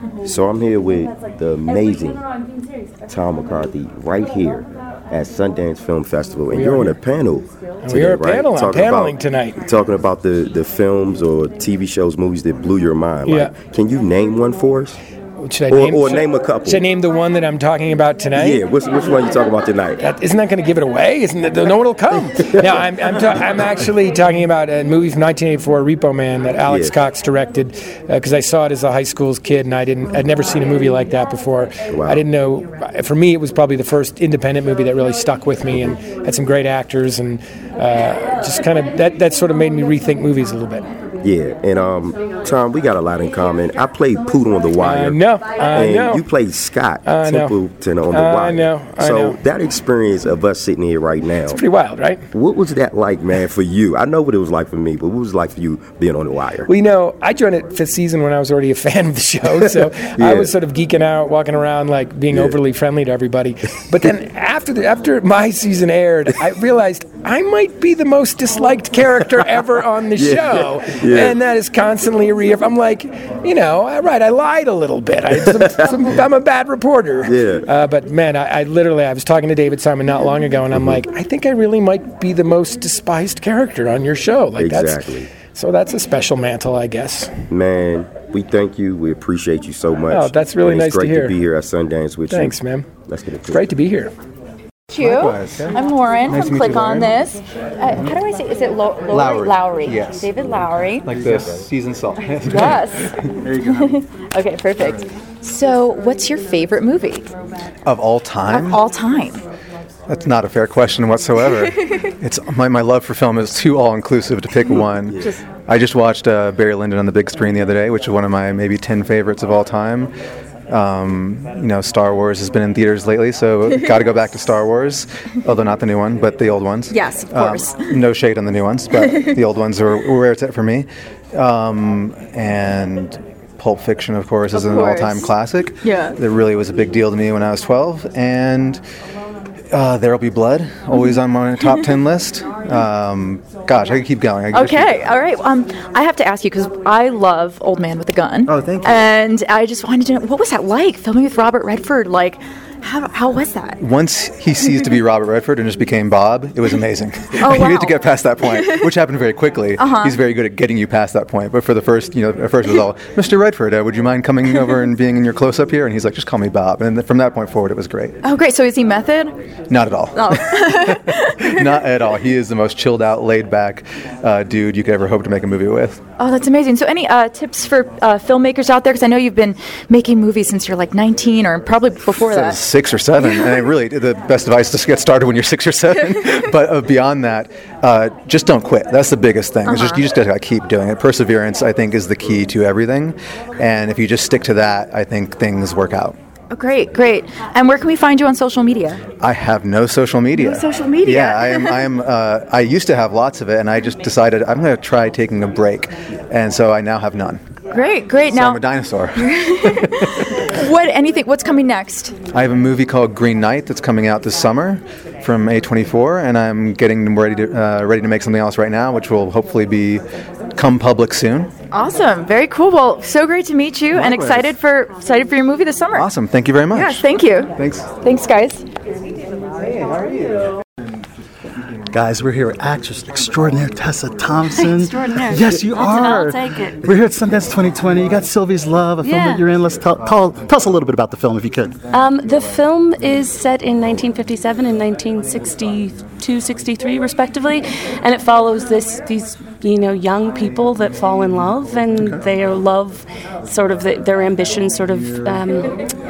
So I'm here with the amazing Tom McCarthy right here at Sundance Film Festival, and you're on a panel. And we are a today, right? panel. I'm Talking paneling about- tonight. Talking about the, the films or TV shows, movies that blew your mind. Like, Yeah. Can you name one for us? Oh, Should I Or- name, or should- name a couple. Should I name the one that I'm talking about tonight? Yeah. Which which one you talking about tonight? That, isn't that going to give it away? Isn't that, no one will come? no, I'm, I'm, ta- I'm actually talking about a movie from 1984, Repo Man, that Alex Yeah. Cox directed. Because I saw it as a high school's kid, and I didn't, I'd never seen a movie like that before. Wow. I didn't know. For me, it was probably the first independent movie that really stuck with me, and had some great actors, and uh, just kind of that, that sort of made me rethink movies a little bit. Yeah. And um, Tom, we got a lot in common. I played Poot on the Wire. I know. I and know. you played Scott I know. Templeton on the I wire. know, I so know. that experience of us sitting here right now, Pretty wild, right? what was that like, man, for you? I know what it was like for me, but what was it like for you being on the wire? Well, you know, I joined at fifth season when I was already a fan of the show, so Yeah. I was sort of geeking out, walking around, like being Yeah. overly friendly to everybody. But then after the, after my season aired, I realized I might be the most disliked character ever on the Yeah. show, Yeah. and that is constantly re. I'm like, you know, all right, I lied a little bit. I, some, some, I'm a bad reporter. Yeah. Uh, but man, I, I literally, I was talking to David Simon not long ago, and I'm like, Mm-hmm. I think I really might be the most despised character on your show. Like Exactly. That's, so that's a special mantle, I guess. Man, we thank you. We appreciate you so much. Oh, that's really And nice it's to great hear. be here at Sundance with Thanks, you. man. Let's get it. Great to be here. you. Likewise. I'm Lauren Nice to from meet Click you, On Lauren. This. Uh, how do I say? Is it Lo- Lowry? Lowry. Lowry. Yes. David Lowry. Like the seasoned salt. yes. there you go. Okay, perfect. So, what's your favorite movie Of all time? of all time? That's not a fair question whatsoever. it's my, my love for film is too all inclusive to pick one. Just- I just watched uh, Barry Lyndon on the big screen the other day, which is one of my maybe ten favorites of all time. Um, you know, Star Wars has been in theaters lately, so got to go back to Star Wars, although not the new one, but the old ones. Yes, of Um, course. no shade on the new ones, but the old ones are were where it's at for me. Um, and Pulp Fiction, of course, is Of an all-time course. classic. Yeah. that really was a big deal to me when I was 12, and. Uh, There'll Be Blood, always on my top 10 list. Um, gosh, I could keep going. I could just keep Okay, all right. Um, I have to ask you because I love Old Man with a Gun. Oh, thank you. And I just wanted to know what was that like filming with Robert Redford? Like, how, how was that? going. Once he ceased to be Robert Redford and just became Bob, it was amazing. Oh, you wow. Uh-huh. had to get past that point, which happened very quickly. He's very good at getting you past that point. But for the first, you know, at first it was all, Mr. Redford, uh, would you mind coming over and being in your close up here? And he's like, just call me Bob. And then from that point forward, it was great. Oh, great. So is he method? Not at all. Oh, Not at all. He is the most chilled out, laid back uh, dude you could ever hope to make a movie with. oh that's amazing. So any uh, tips for uh, filmmakers out there? Because I know you've been making movies since you're like 19 or probably before So that. six or seven. and it really, the best advice is to get started when you're six or seven. but uh, beyond that, uh, just don't quit. That's the biggest thing. It's just Uh-huh. you just gotta keep doing it. Perseverance, I think, is the key to everything. And if you just stick to that, I think things work out. Oh, great, great. And where can we find you on social media? I have no social media. No social media. Yeah, I am. I am. Uh, I used to have lots of it, and I just decided I'm going to try taking a break, and so I now have none. Great, great. So Now, I'm a dinosaur. what anything? What's coming next? I have a movie called Green Knight that's coming out this summer from A24, and I'm getting ready to uh, ready to make something else right now, which will hopefully be come public soon. Awesome, very cool. Well, so great to meet you, and Likewise. excited for excited for your movie this summer. Awesome! Thank you very much. Yes, thank you. Thanks. Thanks, guys. Guys, we're here with actress extraordinaire Tessa Thompson. Extraordinaire. Yes, you That's it, are. I'll take it. We're here at Sundance 2020. You got Sylvie's Love, a film Yeah. that you're in. Let's tell, tell, tell us a little bit about the film, if you could. Um, the film is set in 1957 and 1962, 63, respectively, and it follows this these you know young people that fall in love and their love, sort of the, their ambitions, sort of um,